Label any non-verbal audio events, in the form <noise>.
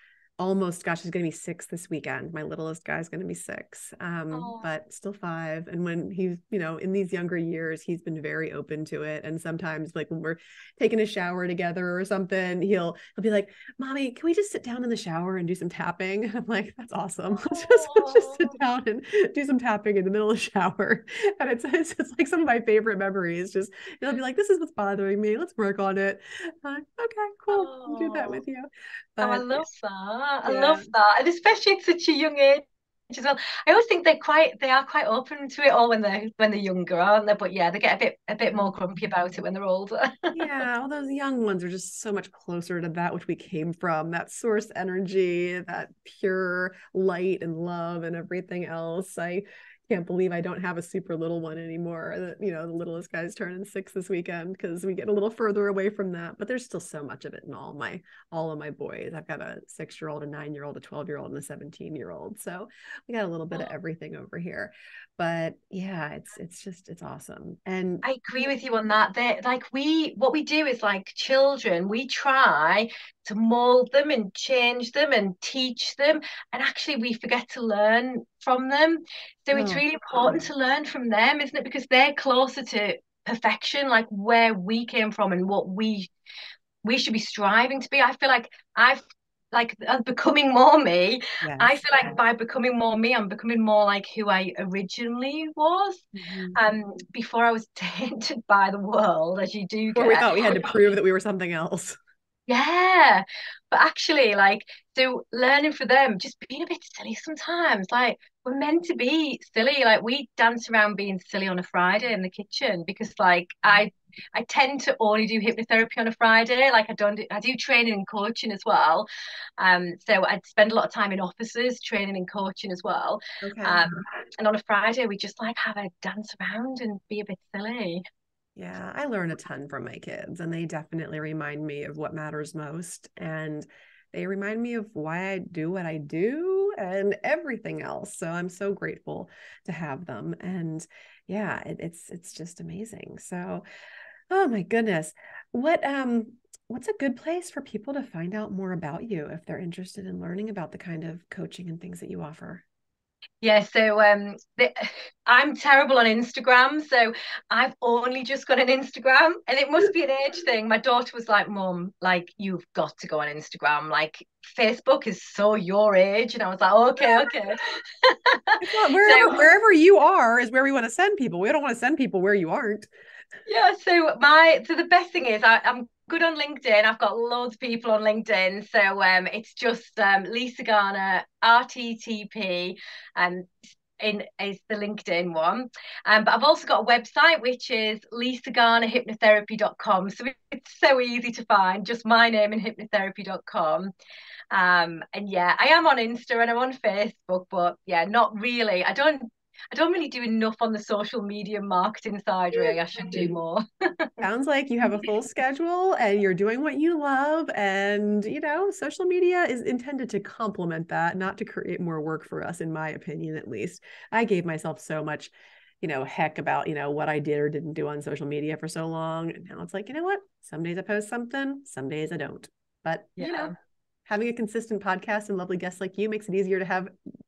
almost gosh he's going to be six this weekend. My littlest guy's going to be six um but still five and when he's you know in these younger years he's been very open to it and sometimes like when we're taking a shower together or something he'll he'll be like mommy can we just sit down in the shower and do some tapping? <laughs> I'm like that's awesome. <laughs> Let's just let's just sit down and do some tapping in the middle of the shower. <laughs> And it's, it's, it's like some of my favorite memories just he'll be like this is what's bothering me. Let's work on it. Like, okay cool. I'll do that with you. But, oh, I love that I yeah. love that, and especially at such a young age as well. I always think they're quite they are quite open to it all when they're when they're younger, aren't they? But yeah, they get a bit a bit more grumpy about it when they're older. <laughs> yeah, all those young ones are just so much closer to that which we came from, that source energy, that pure light and love and everything else. I can't believe I don't have a super little one anymore. You know, the littlest guy's turning six this weekend because we get a little further away from that. But there's still so much of it in all my all of my boys. I've got a six year old, a nine year old, a twelve year old, and a seventeen year old. So we got a little bit of everything over here but yeah it's it's just it's awesome and i agree with you on that That like we what we do is like children we try to mold them and change them and teach them and actually we forget to learn from them so oh, it's really important to learn from them isn't it because they're closer to perfection like where we came from and what we we should be striving to be i feel like i've like uh, becoming more me. Yes. I feel like by becoming more me, I'm becoming more like who I originally was. Mm-hmm. Um, before I was <laughs> tainted by the world, as you do. Get. we thought we had to <laughs> prove that we were something else. Yeah, but actually, like, so learning for them, just being a bit silly sometimes. Like, we're meant to be silly. Like, we dance around being silly on a Friday in the kitchen because, like, I I tend to only do hypnotherapy on a Friday. Like I don't do, I do training and coaching as well. Um, so I'd spend a lot of time in offices training and coaching as well. Okay. Um, and on a Friday we just like have a dance around and be a bit silly. Yeah, I learn a ton from my kids and they definitely remind me of what matters most and they remind me of why I do what I do and everything else. So I'm so grateful to have them and yeah, it, it's it's just amazing. So Oh my goodness. What um what's a good place for people to find out more about you if they're interested in learning about the kind of coaching and things that you offer? Yeah, so um, the, I'm terrible on Instagram, so I've only just got an Instagram, and it must be an age <laughs> thing. My daughter was like, "Mom, like you've got to go on Instagram. Like Facebook is so your age," and I was like, "Okay, okay." <laughs> wherever, so, wherever you are is where we want to send people. We don't want to send people where you aren't. Yeah, so my so the best thing is I, I'm good on LinkedIn. I've got loads of people on LinkedIn. So um, it's just um, Lisa Garner, RTTP, and in is the LinkedIn one. Um, but I've also got a website which is lisagarnerhypnotherapy.com. So it's so easy to find, just my name and hypnotherapy.com. Um, and yeah, I am on Insta and I'm on Facebook, but yeah, not really. I don't I don't really do enough on the social media marketing side, really. I should do mm-hmm. more. <laughs> Sounds like you have a full schedule and you're doing what you love. And, you know, social media is intended to complement that, not to create more work for us, in my opinion, at least. I gave myself so much you know, heck about, you know, what I did or didn't do on social media for so long. And now it's like, you know what? Some days I post something, some days I don't. But, yeah. you know, having a consistent podcast and lovely guests like you makes it easier to have